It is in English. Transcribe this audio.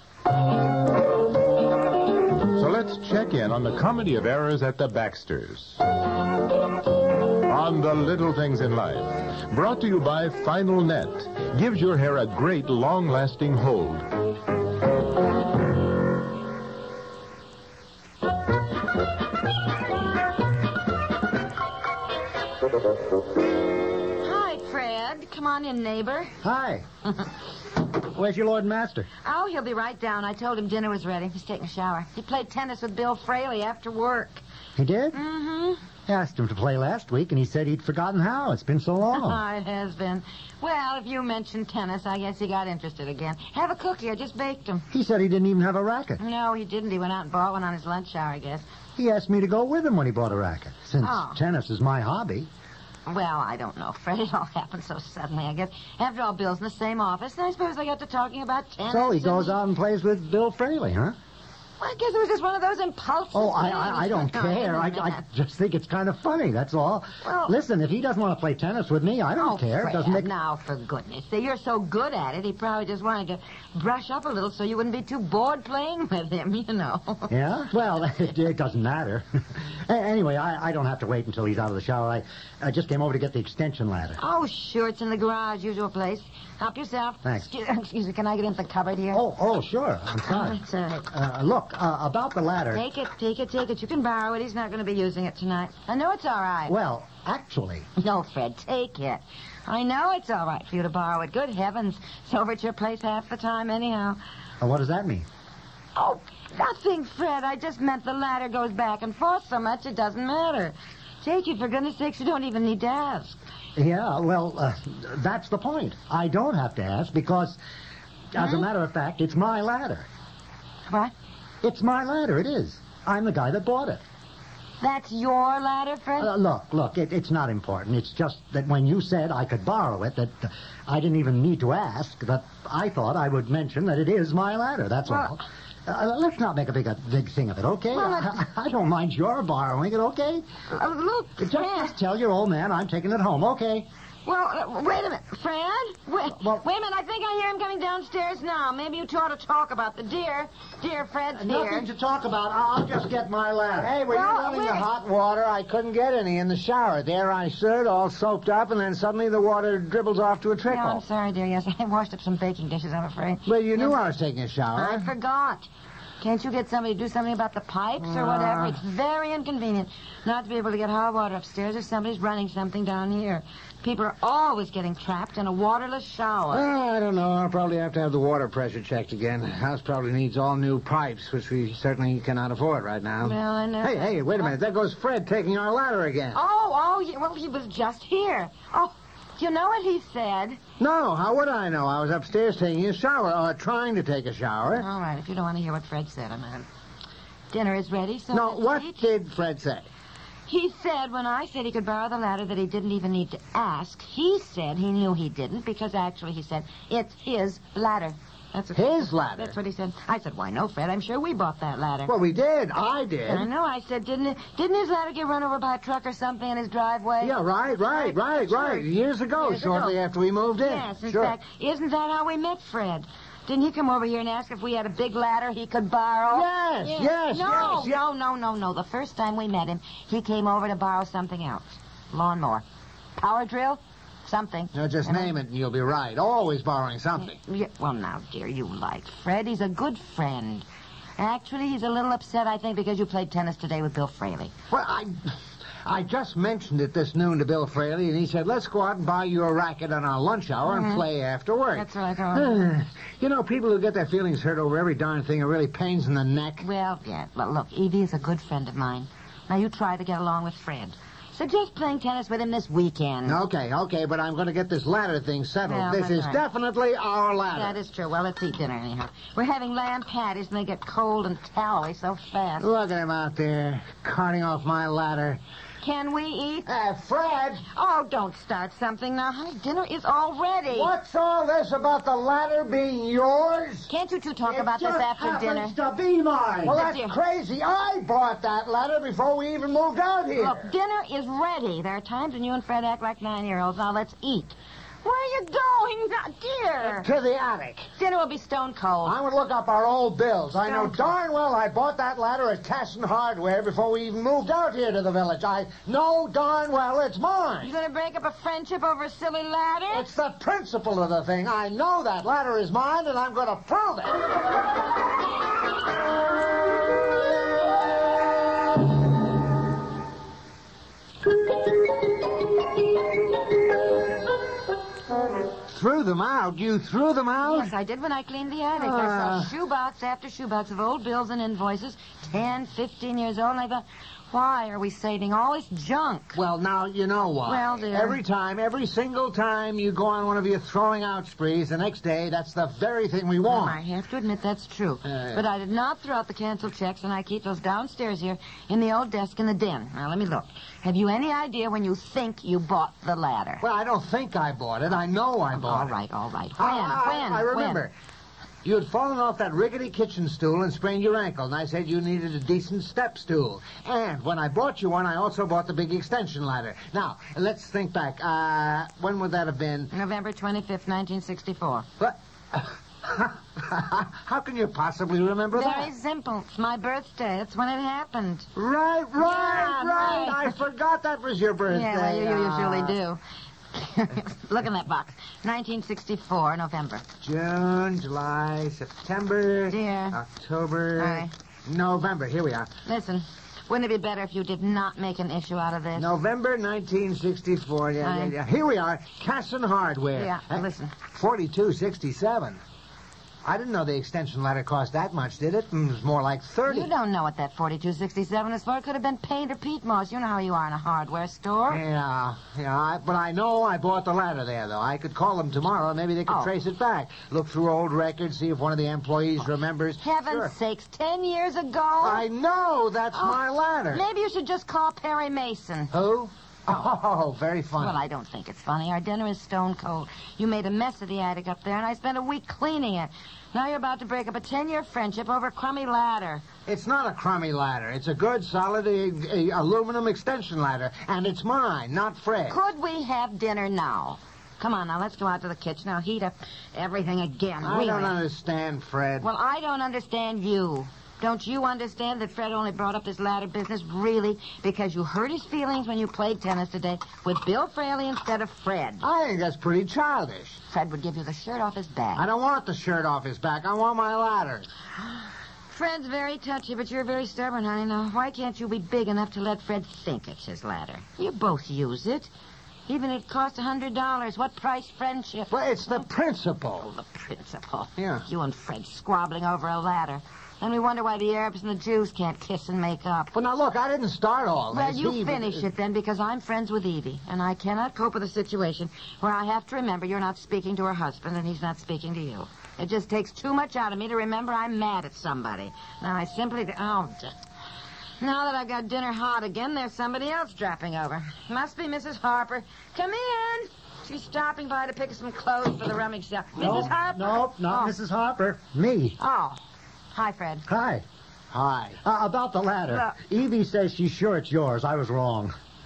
So let's check in on the comedy of errors at the Baxters. On the little things in life. Brought to you by Final Net. Gives your hair a great long lasting hold. Hi, Fred. Come on in, neighbor. Hi. Where's your Lord and Master? Oh, he'll be right down. I told him dinner was ready. He's taking a shower. He played tennis with Bill Fraley after work. He did? Mm-hmm. I asked him to play last week, and he said he'd forgotten how. It's been so long. it has been. Well, if you mentioned tennis, I guess he got interested again. Have a cookie. I just baked him. he said he didn't even have a racket. No, he didn't. He went out and bought one on his lunch hour, I guess. He asked me to go with him when he bought a racket, since Oh. tennis is my hobby. Well, I don't know, Fred. It all happened so suddenly, I guess. After all, Bill's in the same office, and I suppose they got to talking about tennis. So he and- goes out and plays with Bill Fraley, huh? Well, I guess it was just one of those impulsive Oh, I, things. I, I don't No, care. I, didn't I matter. just think it's kind of funny, that's all. Well- Listen, if he doesn't want to play tennis with me, I don't Oh, care. It Fred, doesn't make... now, for goodness sake, you're so good at it, he probably just wanted to brush up a little so you wouldn't be too bored playing with him, you know. Yeah? Well, it, it doesn't matter. A- anyway, I, I don't have to wait until he's out of the shower. I, I just came over to get the extension ladder. Oh, sure, it's in the garage, usual place. Help yourself. Thanks. Excuse, excuse me, can I get into the cupboard here? Oh, oh, sure. I'm sorry. That's all right. Uh, look, uh, about the ladder. Take it, take it, take it. You can borrow it. He's not going to be using it tonight. I know it's all right. Well, actually, No, Fred, take it. I know it's all right for you to borrow it. Good heavens. It's over at your place half the time, anyhow. uh, what does that mean? Oh, nothing, Fred. I just meant the ladder goes back and forth so much it doesn't matter. Take it, for goodness sakes, you don't even need to ask. Yeah, well, uh, that's the point. I don't have to ask because, as a matter of fact, it's my ladder. What? It's my ladder. It is. I'm the guy that bought it. That's your ladder, Fred? Uh, look, look, it, it's not important. It's just that when you said I could borrow it, that uh, I didn't even need to ask, that I thought I would mention that it is my ladder. That's Well- all. Uh, let's not make a big, a big thing of it, okay? Well, I, it- I don't mind your borrowing it, okay? Uh, look, Just, Fred. just tell your old man I'm taking it home, okay? Well, uh, wait a minute. Fred? Wait, Uh, Well- wait a minute. I think I hear him coming downstairs now. Maybe you two ought to talk about the deer. Dear Fred's deer. Uh, Nothing to talk about. I- I'll just get my ladder. Hey, were you Well, running the wait. hot water? I couldn't get any in the shower. There I stood, all soaped up, and then suddenly the water dribbles off to a No, I'm sorry, dear. Yes, I washed up some baking dishes, I'm afraid. Well, you knew I was taking a shower. Oh. I forgot. Can't you get somebody to do something about the pipes or whatever? Ah. It's very inconvenient not to be able to get hot water upstairs if somebody's running something down here. People are always getting trapped in a waterless shower. Well, I don't know. I'll probably have to have the water pressure checked again. The house probably needs all new pipes, which we certainly cannot afford right now. well, I uh, know. Ah. Hey, hey, wait a minute. There goes Fred taking our ladder again. Oh, oh, yeah, well, he was just here. Oh, do you know what he said? No, how would I know? I was upstairs taking a shower, or trying to take a shower. All right, if you don't want to hear what Fred said, I'm out. Dinner is ready, so. No, let's what eat. did Fred say? He said when I said he could borrow the ladder that he didn't even need to ask, he said he knew he didn't because actually he said it's his ladder. That's what His ladder? That's what he said. I said, "Why no, Fred? I'm sure we bought that ladder." Well, we did. I did. I know. I said, "Didn't it, didn't his ladder get run over by a truck or something in his driveway?" Yeah, right, right, right, Sure. right. Years ago, Years shortly ago. after we moved in. Yes. In sure. fact, isn't that how we met Fred? Didn't he come over here and ask if we had a big ladder he could borrow? Yes, yes, no, yes, yes. No, no, no, no. The first time we met him, he came over to borrow something else. Lawnmower. Power drill? Something. Now, just And I- name it and you'll be right. Always borrowing something. Yeah, well, now, dear, you like Fred. He's a good friend. Actually, he's a little upset, I think, because you played tennis today with Bill Fraley. Well, I, I just mentioned it this noon to Bill Fraley, and he said, let's go out and buy you a racket on our lunch hour and play after work. Mm-hmm. That's what I thought. Uh, you know, people who get their feelings hurt over every darn thing are really pains in the neck. well, yeah. Well, look, Evie is a good friend of mine. Now, you try to get along with Fred. Suggest playing tennis with him this weekend. Okay, okay, but I'm going to get this ladder thing settled. Mm. Well, this that's is all right. definitely our That ladder. is true. Well, let's eat dinner anyhow. We're having lamb patties, and they get cold and tallowy so fast. Look at him out there, carting off my ladder. Can we eat? Uh, Fred, Oh, don't start something now, honey. Dinner is all ready. what's all this about the ladder being yours? Can't you two talk It about this just after dinner? happens to be mine. But Well, that's dear- crazy. I bought that ladder before we even moved out here. Oh. Look, dinner is ready. There are times when you and Fred act like nine-year-olds. Now let's eat. Where are you going, now, dear? To the attic. Dinner will be stone cold. I would look up our old bills. I know Okay. darn well I bought that ladder at Cash and Hardware before we even moved out here to the village. I know darn well it's You mine. gonna break up a friendship over a silly ladder? It's the principle of the thing. I know that ladder is mine, and I'm going to prove it. Threw them out? You threw them out? Yes, I did when I cleaned the attic. I Ah. saw shoebox after shoebox of old bills and invoices, 10, 15 years old, and I thought, why are we saving all this junk? Well, now, you know why. Well, dear. Every time, every single time you go on one of your throwing out sprees, the next day, that's the very thing we Well, want. I have to admit that's true. yeah. But I did not throw out the canceled checks, and I keep those downstairs here in the old desk in the den. Now, let me look. Have you any idea when you think you bought the ladder? Well, I don't think I bought it. I know I bought all it. right, all right. When? I, I- when? I remember. When? You had fallen off that rickety kitchen stool and sprained your ankle, and I said you needed a decent step stool. And when I bought you one, I also bought the big extension ladder. Now, let's think back. Uh, when would that have been? November 25th, 1964. What? How can you possibly remember that? Very simple. It's my birthday. That's when it happened. Right, right, Yeah, right. right. I forgot that was your birthday. Yeah, well, you, Ah, you usually do. Look in that box. 1964, November. June, July, September, Dear. October, Aye. November. Here we are. Listen, wouldn't it be better if you did not make an issue out of this? November 1964. Yeah, Aye. yeah, yeah. Here we are. Casson Hardware. Yeah, Eh, listen. 4267. I didn't know the extension ladder cost that much, did it? Mm, It was more like 30. You don't know what that 4267 is for. It could have been paint or peat moss. You know how you are in a hardware store. Yeah, yeah, I, but I know I bought the ladder there, though. I could call them tomorrow, and maybe they could Oh. trace it back. Look through old records, see if one of the employees remembers. Heaven's Sure. sakes, ten years ago? I know that's Oh. my ladder. Maybe you should just call Perry Mason. Who? Oh, very funny. Well, I don't think it's funny. Our dinner is stone cold. You made a mess of the attic up there, and I spent a week cleaning it. Now you're about to break up a ten-year friendship over a crummy ladder. It's not a crummy ladder. It's a good, solid uh, uh, aluminum extension ladder, and it's mine, not Fred. Could we have dinner now? Come on, now let's go out to the kitchen. I'll heat up everything again. I really. don't understand, Fred. Well, I don't understand you. Don't you understand that Fred only brought up this ladder business really because you hurt his feelings when you played tennis today with Bill Fraley instead of Fred? I think that's pretty childish. Fred would give you the shirt off his back. I don't want the shirt off his back. I want my ladder. Fred's very touchy, but you're very stubborn, honey. Now, why can't you be big enough to let Fred think it's his ladder? You both use it. Even if it costs a hundred dollars, what price friendship? Well, it's the principle. The principle. Yeah. You and Fred squabbling over a ladder. Then we wonder why the Arabs and the Jews can't kiss and make up. Well, now look, I didn't start all Well, this. you He- finish it then, because I'm friends with Evie, and I cannot cope with a situation where I have to remember you're not speaking to her husband and he's not speaking to you. It just takes too much out of me to remember I'm mad at somebody. Now I simply oh. d- Now that I've got dinner hot again, there's somebody else dropping over. Must be Mrs. Harper. Come in. She's stopping by to pick up some clothes for the rummage sale. Mrs. Harper. Nope, not oh. Mrs. Harper. Me. Oh, hi, Fred. Hi. Hi. Uh, about the ladder. Evie says she's sure it's yours. I was wrong.